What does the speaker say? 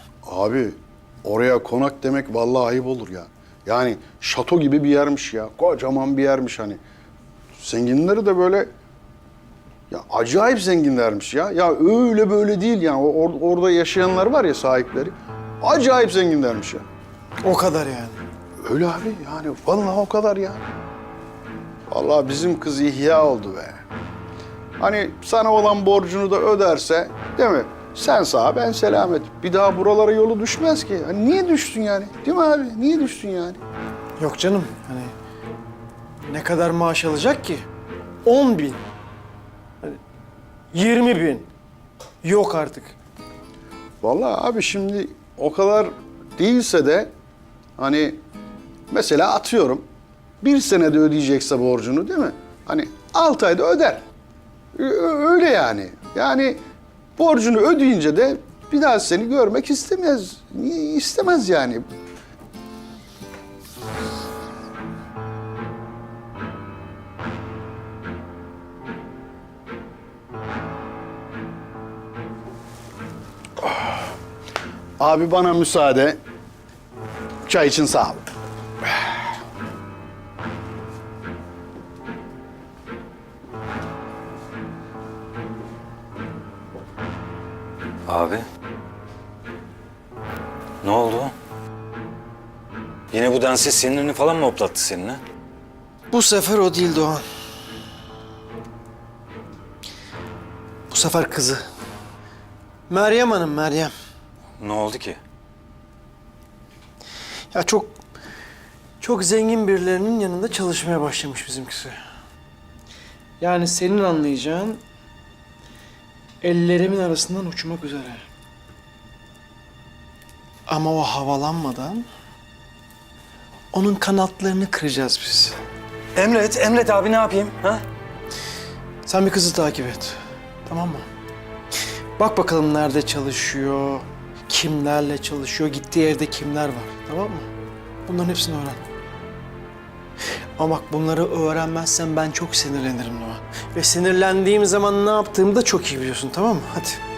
Abi, oraya konak demek vallahi ayıp olur ya. Yani şato gibi bir yermiş ya. Kocaman bir yermiş hani. Zenginleri de böyle ya acayip zenginlermiş ya. Ya öyle böyle değil yani. Or- orada yaşayanlar var ya sahipleri. Acayip zenginlermiş ya. O kadar yani. Öyle abi yani vallahi o kadar ya. Vallahi bizim kız ihya oldu be. Hani sana olan borcunu da öderse değil mi? Sen sağ ben selamet. Bir daha buralara yolu düşmez ki. Hani niye düştün yani? Değil mi abi? Niye düştün yani? Yok canım hani ne kadar maaş alacak ki? 10 bin. Hani 20 bin. Yok artık. Vallahi abi şimdi o kadar değilse de hani mesela atıyorum bir senede ödeyecekse borcunu değil mi? Hani altı ayda öder. Öyle yani. Yani borcunu ödeyince de bir daha seni görmek istemez. Niye istemez yani? Abi bana müsaade. Çay için sağ ol. Abi. Ne oldu? Yine bu densiz sinirini falan mı hoplattı seninle? Bu sefer o değil Doğan. Bu sefer kızı. Meryem Hanım, Meryem. Ne oldu ki? Ya çok çok zengin birilerinin yanında çalışmaya başlamış bizimkisi. Yani senin anlayacağın ellerimin arasından uçmak üzere. Ama o havalanmadan onun kanatlarını kıracağız biz. Emret, emret abi ne yapayım? Ha? Sen bir kızı takip et. Tamam mı? Bak bakalım nerede çalışıyor, kimlerle çalışıyor, gittiği evde kimler var. Tamam mı? Bunların hepsini öğren. Ama bak bunları öğrenmezsen ben çok sinirlenirim Noah. Ve sinirlendiğim zaman ne yaptığımı da çok iyi biliyorsun tamam mı? Hadi.